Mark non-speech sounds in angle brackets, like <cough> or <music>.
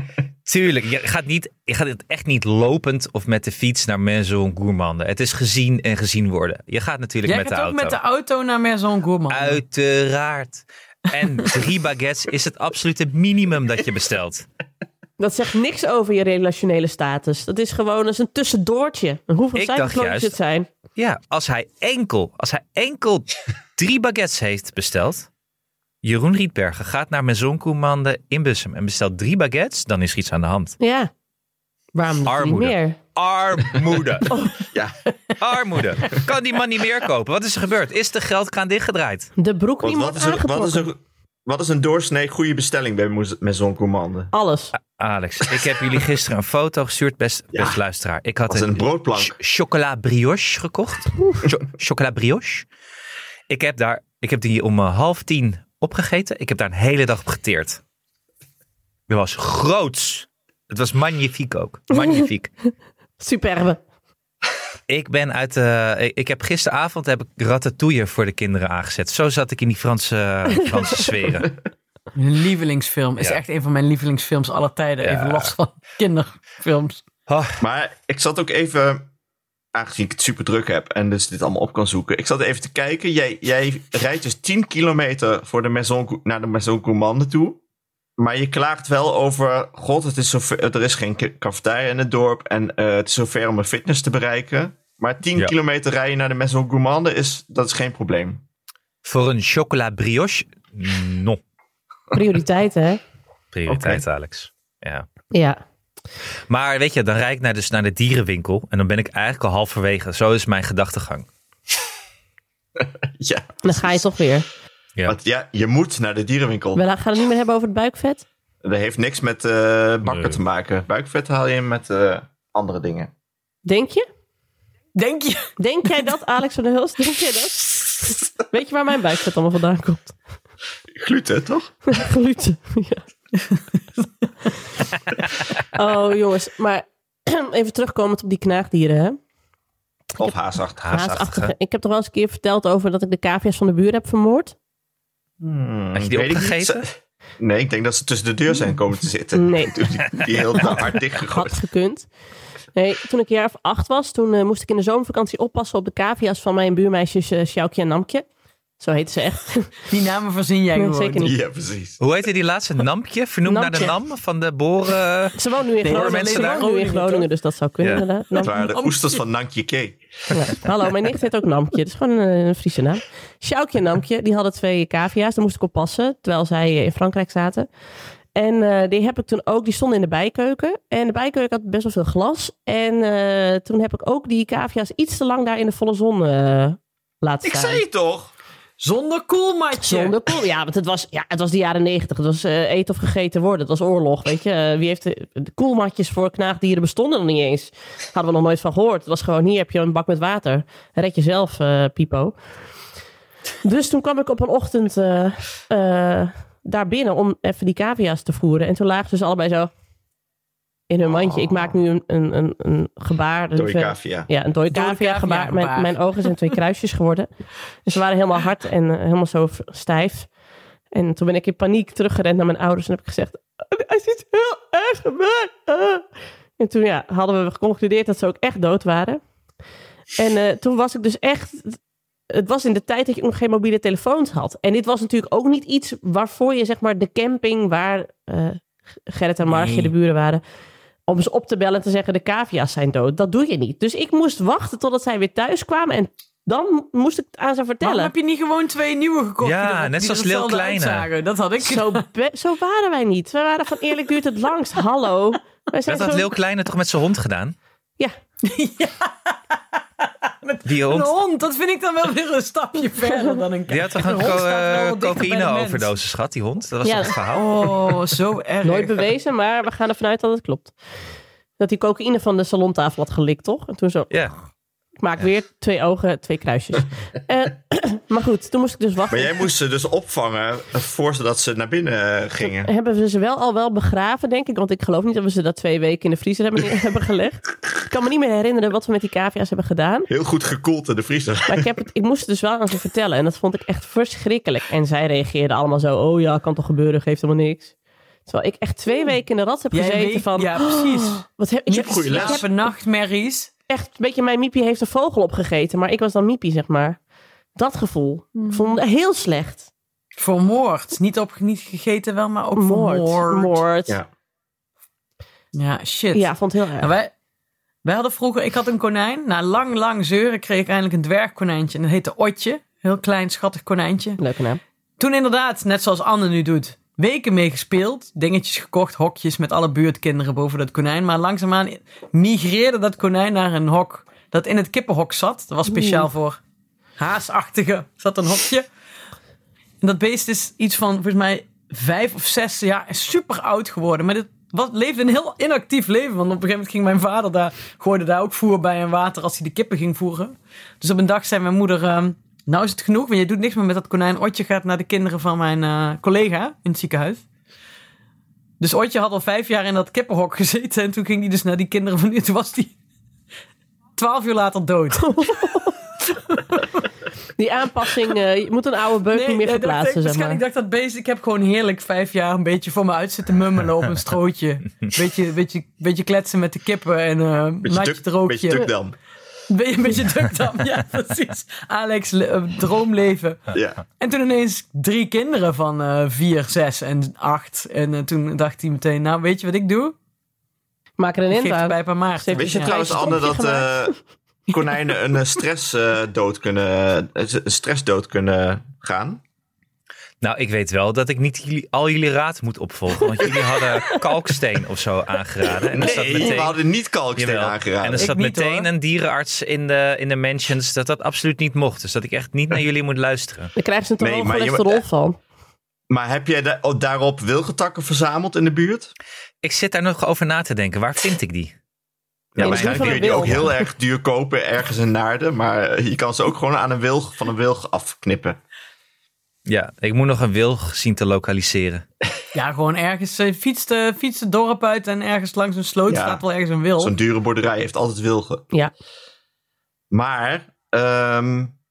Tuurlijk, je gaat, niet, je gaat het echt niet lopend of met de fiets naar Maison Gourmande. Het is gezien en gezien worden. Je gaat natuurlijk jij met gaat de ook auto. met de auto naar Maison Gourmand. Uiteraard. En drie baguettes is het absolute minimum dat je bestelt. Dat zegt niks over je relationele status. Dat is gewoon eens een tussendoortje. En Hoeveel Ik dacht cijferklontjes juist- het zijn. Ja, als hij enkel, als hij <laughs> enkel drie baguettes heeft besteld. Jeroen Rietbergen gaat naar Maison Gourmande in Bussum en bestelt drie baguettes, dan is er iets aan de hand. Ja. Waarom doet hij niet Armoede. meer? <laughs> Armoede. Ja. Armoede. Oh. Kan die man niet meer kopen? Wat is er gebeurd? Is de geldkraan dichtgedraaid? De broek Want niet wat wordt is, een, aangetrokken. wat, is een, wat is een doorsnee goede bestelling bij Moes- Maison Commande? Alles. Alex, ik heb jullie gisteren een foto gestuurd, best, best luisteraar. Ik had Dat is een broodplank. ch- chocola brioche gekocht. Cho- chocola brioche. Ik heb, daar, ik heb die om eh, half tien opgegeten. Ik heb daar een hele dag op geteerd. Het was groots. Het was magnifiek <laughs> ook. Magnifiek. Superbe. ik ben uit de... ik- Ik heb gisteravond heb ik ratatouille voor de kinderen aangezet. Zo zat ik in die <laughs> Franse, Franse sferen. Mijn lievelingsfilm. Is Ja. echt een van mijn lievelingsfilms aller tijden. Ja. Even los van kinderfilms. Maar ik zat ook even, aangezien ik het super druk heb en dus dit allemaal op kan zoeken. Ik zat even te kijken. Jij, jij rijdt dus 10 kilometer voor de Maison, Cou- naar de Maison Commande toe. Maar je klaagt wel over, god, het is zo ver- er is geen ca- cafetaria in het dorp en eh, het is zo ver om een fitness te bereiken. Maar 10 Ja. kilometer rijden naar de Maison Gourmande is, dat is geen probleem. Voor een chocola brioche? Mm, Non. Prioriteiten hè? Prioriteit, Alex. Ja. Ja. Maar weet je, dan rijd ik naar, dus naar de dierenwinkel. En dan ben ik eigenlijk al halverwege. Zo is mijn gedachtegang. Ja, Dan ga je toch weer. Ja. want ja, je moet naar de dierenwinkel. We gaan het niet meer hebben over het buikvet. Dat heeft niks met eh, bakken Nee. te maken. Buikvet haal je met eh, andere dingen. Denk je? Denk je? Denk jij dat, Alex van der Hulst? Denk jij <laughs> dat? Weet je waar mijn buikvet allemaal vandaan komt? Gluten, toch? Gluten. <laughs> Ja. <laughs> oh, jongens. Maar <clears throat> even terugkomend op die knaagdieren, hè? Of haasachtig. Haasachtige. Haasachtige. Ik heb toch wel eens een keer verteld over dat ik de cavia's van de buur heb <laughs> vermoord? Hmm, Had je die weet ik niet. opgegeten? Ze- Nee, ik denk dat ze tussen de deur zijn komen te zitten. Nee. Toen Die, die heel hard Had dichtgegooid. gekund. Nee, toen ik een jaar of acht was, toen eh, moest ik in de zomervakantie oppassen op de cavia's van mijn buurmeisjes eh Sjoukje en Namkje. Zo heet ze echt. Die namen voorzien jij Nee, gewoon. zeker niet. Ja, precies. Hoe heette die laatste? Nampje? Vernoemd naar de Nampje. nam van de boren. Ze woont nu in Nee, Groningen. mensen ze daar woont nu in Groningen, Groningen, toch? dus dat zou kunnen Ja. inderdaad. Dat waren de oesters van Nankje Kee. Ja. Hallo, mijn nicht heet ook Namkje. Dat is gewoon een, een Friese naam. Sjoukje en Namkje, die hadden twee cavia's. Daar moest ik op passen, terwijl zij eh, in Frankrijk zaten. En eh, die heb ik toen ook, die stonden in de bijkeuken. En de bijkeuken had best wel veel glas. En eh, toen heb ik ook die cavia's iets te lang daar in de volle zon eh, laten <laughs> Ik staan. zei het toch? Zonder koelmatje. Zonder koel. Ja, want het was, ja, het was de jaren negentig. Het was eh, eten of gegeten worden. Het was oorlog, weet je. Eh, wie heeft de, de koelmatjes voor knaagdieren bestonden nog niet eens. Hadden we nog nooit van gehoord. Het was gewoon, hier heb je een bak met water. Red jezelf, eh, Pipo. Dus toen kwam ik op een ochtend eh, eh, daar binnen om even die cavia's te voeren. En toen lagen ze dus allebei zo in hun mandje. Ik maak nu een, een, een, een gebaar. Door je Dus, eh, cavia. ja, een dode Dode cavia cavia gebaar. Mijn, gebaar. mijn ogen zijn twee kruisjes geworden. Dus ze waren helemaal hard en eh, helemaal zo v- stijf. En toen ben ik in paniek teruggerend naar mijn ouders en heb ik gezegd... "Oh, Er is iets heel ergs gebeurd. Ah." En toen ja, hadden we geconcludeerd dat ze ook echt dood waren. En eh, toen was ik dus echt... Het was in de tijd dat je nog geen mobiele telefoons had. En dit was natuurlijk ook niet iets waarvoor je zeg maar de camping waar eh, Gerrit en Margje Nee. de buren waren om ze op te bellen en te zeggen de cavia's zijn dood. Dat doe je niet. Dus ik moest wachten totdat zij weer thuis kwamen en Dan moest ik het aan ze Waarom vertellen. heb je niet gewoon twee nieuwe gekocht? Ja, die er- net die er zoals Lil hetzelfde Kleine. uitzagen? Dat had ik. Zo, be- zo waren wij niet. We waren van eerlijk duurt het langst. Hallo. Wij zijn Dat had zo- Leeuw Kleine toch met zijn hond gedaan? <laughs> Ja. Die Een hond, hond, dat vind ik dan wel weer een stapje verder dan een die had toch een <laughs> Een hond co- staat wel eh, wat dichter bij de mens. cocaïne-overdosis gehad, die hond? Dat was Ja. toch het verhaal? Oh, zo erg. Nooit bewezen, maar we gaan ervan uit dat het klopt. Dat die cocaïne van de salontafel had gelikt, toch? En toen zo, Ja. ik maak weer twee ogen, twee <laughs> kruisjes. Eh, <clears throat> maar goed, toen moest ik dus wachten. Maar jij moest ze dus opvangen voor ze dat ze naar binnen eh, gingen. Hebben we ze wel al wel begraven, denk ik? Want ik geloof niet dat we ze dat twee weken in de vriezer hebben, <laughs> hebben gelegd. Ik kan me niet meer herinneren wat we met die cavia's hebben gedaan. Heel goed gekoeld in de vriezer. Maar ik, heb het, ik moest het dus wel aan ze vertellen. En dat vond ik echt verschrikkelijk. En zij reageerden allemaal zo: oh ja, kan toch gebeuren, geeft helemaal niks. Terwijl ik echt twee weken in de rat heb Jij gezeten weet- van. ja, precies. Wat heb, ik Je heb hebt goede les. ik heb Slapen nachtmerries. echt een beetje mijn Miepie heeft een vogel opgegeten, maar ik was dan Miepie, zeg maar. Dat gevoel. Ik vond het heel slecht. Vermoord. Niet, op, niet gegeten wel, maar ook Moord. vermoord. Moord. Ja, Ja. Ja, shit. vond het heel Nou, erg. wij, wij hadden vroeger, ik had een konijn. Na lang, lang zeuren kreeg ik eindelijk een dwergkonijntje. En dat heette Otje. Heel klein, schattig konijntje. Leuke naam. Toen inderdaad, net zoals Anne nu doet, weken mee gespeeld. Dingetjes gekocht, hokjes met alle buurtkinderen boven dat konijn. Maar langzaamaan migreerde dat konijn naar een hok dat in het kippenhok zat. Dat was speciaal voor haasachtige, zat een hokje. En dat beest is iets van, volgens mij, vijf of zes jaar en super oud geworden. Maar dit was, leefde een heel inactief leven. Want op een gegeven moment ging mijn vader daar, gooide daar ook voer bij en water als hij de kippen ging voeren. Dus op een dag zei mijn moeder, ehm, nou is het genoeg, want je doet niks meer met dat konijn. Otje gaat naar de kinderen van mijn eh, collega in het ziekenhuis. Dus Otje had al vijf jaar in dat kippenhok gezeten. En toen ging hij dus naar die kinderen van... Toen was hij twaalf uur later <laughs> dood. Die aanpassing, eh, je moet een oude beuk niet meer dat- dat- verplaatsen, zeg maar. waarschijnlijk dacht dat beest, ik heb gewoon heerlijk vijf jaar een beetje voor me uit zitten mummelen op een strootje. <laughs> Beetje, beetje, beetje kletsen met de kippen en eh een Beetje natje duk, droogje. beetje dukdam. Beetje- <laughs> Een beetje dukdam, ja precies. Alex, le- eh, droomleven. Ja. En toen ineens drie kinderen van eh, vier, zes en acht. En eh, toen dacht hij meteen, nou weet je wat ik doe? Maak er een Ik end geef het bij aan. bij Maarten. Weet Weet je Ja. trouwens, Klein Anne, dat stofje eh, konijnen een eh, stress eh, dood kunnen, eh, stress dood kunnen gaan? Nou, ik weet wel dat ik niet jullie, al jullie raad moet opvolgen. Want jullie hadden kalksteen of zo aangeraden. En dan staat Nee, we meteen... hadden niet kalksteen Jawel. En er aangeraden. staat niet, meteen hoor. een dierenarts in de, in de mentions dat dat absoluut niet mocht. Dus dat ik <laughs> echt niet naar jullie moet luisteren. Daar krijgen ze een te Nee, hoog maar je- cholesterol van. Maar heb jij da- oh, daarop wilgetakken verzameld in de buurt? Ik zit daar nog over na te denken. Waar vind ik die? Ja, in waarschijnlijk ieder geval kun je die ook een wilg. <laughs> heel erg duur kopen ergens in Naarden. Maar eh, je kan ze ook gewoon aan een wilg, van een wilg afknippen. Ja, ik moet nog een wilg zien te lokaliseren. Ja, gewoon ergens eh, fietst, eh, fietst het dorp uit en ergens langs een sloot Ja. staat wel ergens een wil. Zo'n dure boerderij heeft altijd wilgen. Ja. Maar ehm,